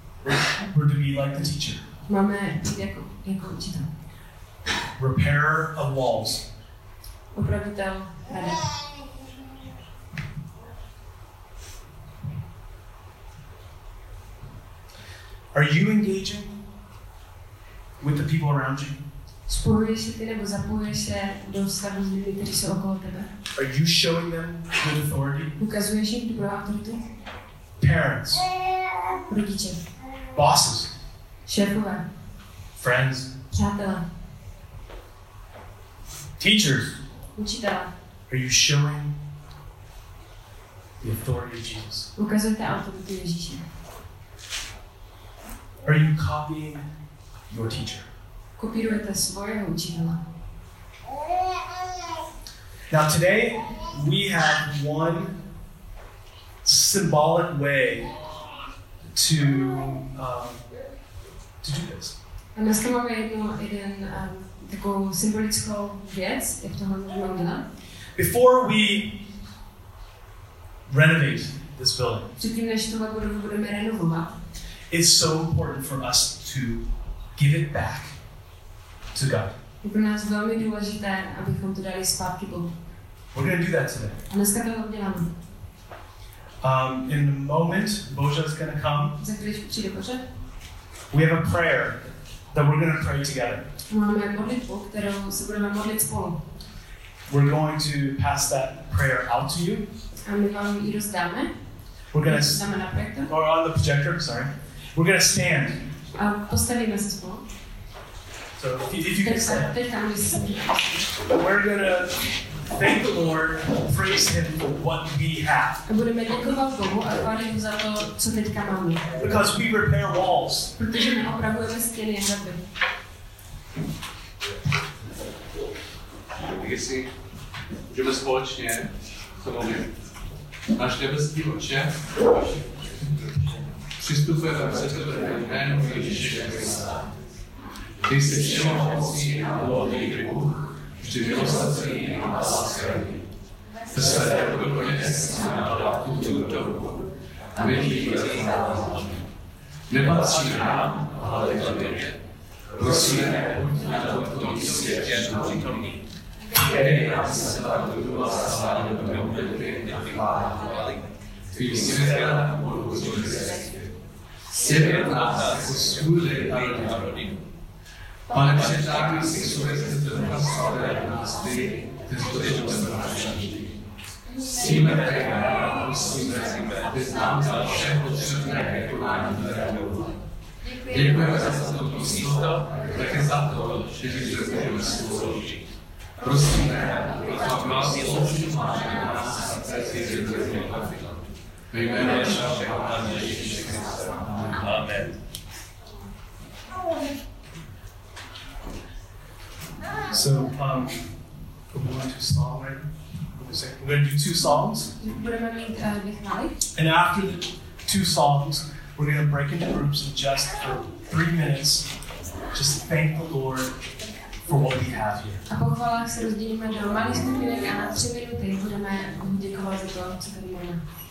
We're to be like the teacher, Máme být jako, jako učitel, repairer of walls. opravitel rady. Are you engaging with the people around you? Spojuješ se ty nebo zapojuješ se do vztahu s lidmi, kteří jsou okolo tebe. Are you showing them good authority? Ukazuješ jim dobrou autoritu? Parents, Rodiče, bosses, šéfové, friends, přátelé, teachers. učitelé. Are you showing the authority of Jesus? Ukazujte autoritu Ježíše. Are you copying your teacher? Kopírujete svého učitele. Now, today we have one symbolic way to um, to do this. A dneska máme jednu, jeden, um, takovou symbolickou věc, jak tohle můžeme udělat. Before we renovate this building, Předtím, než tuhle budovu budeme renovovat, it's so important for us to give it back to God. je pro nás velmi důležité, abychom to dali zpátky Bohu. We're going to do that today. A dneska to uděláme. Um, in a moment, Boja's going to come. Za chvíličku přijde pořad. We have a prayer that we're going to pray together. Máme modlitbu, kterou se budeme modlit spolu. We're going to pass that prayer out to you. A my vám ji rozdáme. We're going to Dáme na projektor. or Oh, on the projector, sorry. We're gonna stand. A postavíme se spolu. So if you, if you can Teďka, stand, teďka můžeš se we're gonna thank the Lord, praise Him for what we have, A budeme děkovat Bohu a chválit ho za to, co teďka máme. because we repair walls. Protože my opravujeme stěny a hradby. Tak jestli můžeme společně se modlit. Náš nebeský oče, přistupujeme před tebe ve jménu Ježíše Krista. Ty jsi všemohoucí a dlouhý Bůh, vždy milosrdný a laskavý. Ve své dobrovolně jsi nám dal tuto dobu a my ti děkujeme. Nepatří nám, ale tobě. Prosíme, buď na tomto světě přítomný Dej nám se pravdu a slávu do modlitby na chválu. Tvým světlem budoucí svět. Svět nás jako svůj lid a národy. Pane, předávám si svoje zrtvrka své nás ty, ty zbytečné zbraní. Síme pekné, prosíme, aby nám za vše potřebné konání darů. Děkujeme za to místo, také za to, že ti zde můžeme sloužit. Prosíme, aby má milosti má nás srdce cizí Ve jménu našeho Pána Ježíše Krista. Amen. Amen. So um, we're going to a song right now. What is it? We're going to do two songs, Budeme mít eh, dvě chvály and after the two songs, we're going to break into groups and just for three minutes, just thank the Lord for what we have here. a po chválách se rozdělíme do malých skupinek a na tři minuty budeme děkovat za to, co tady máme.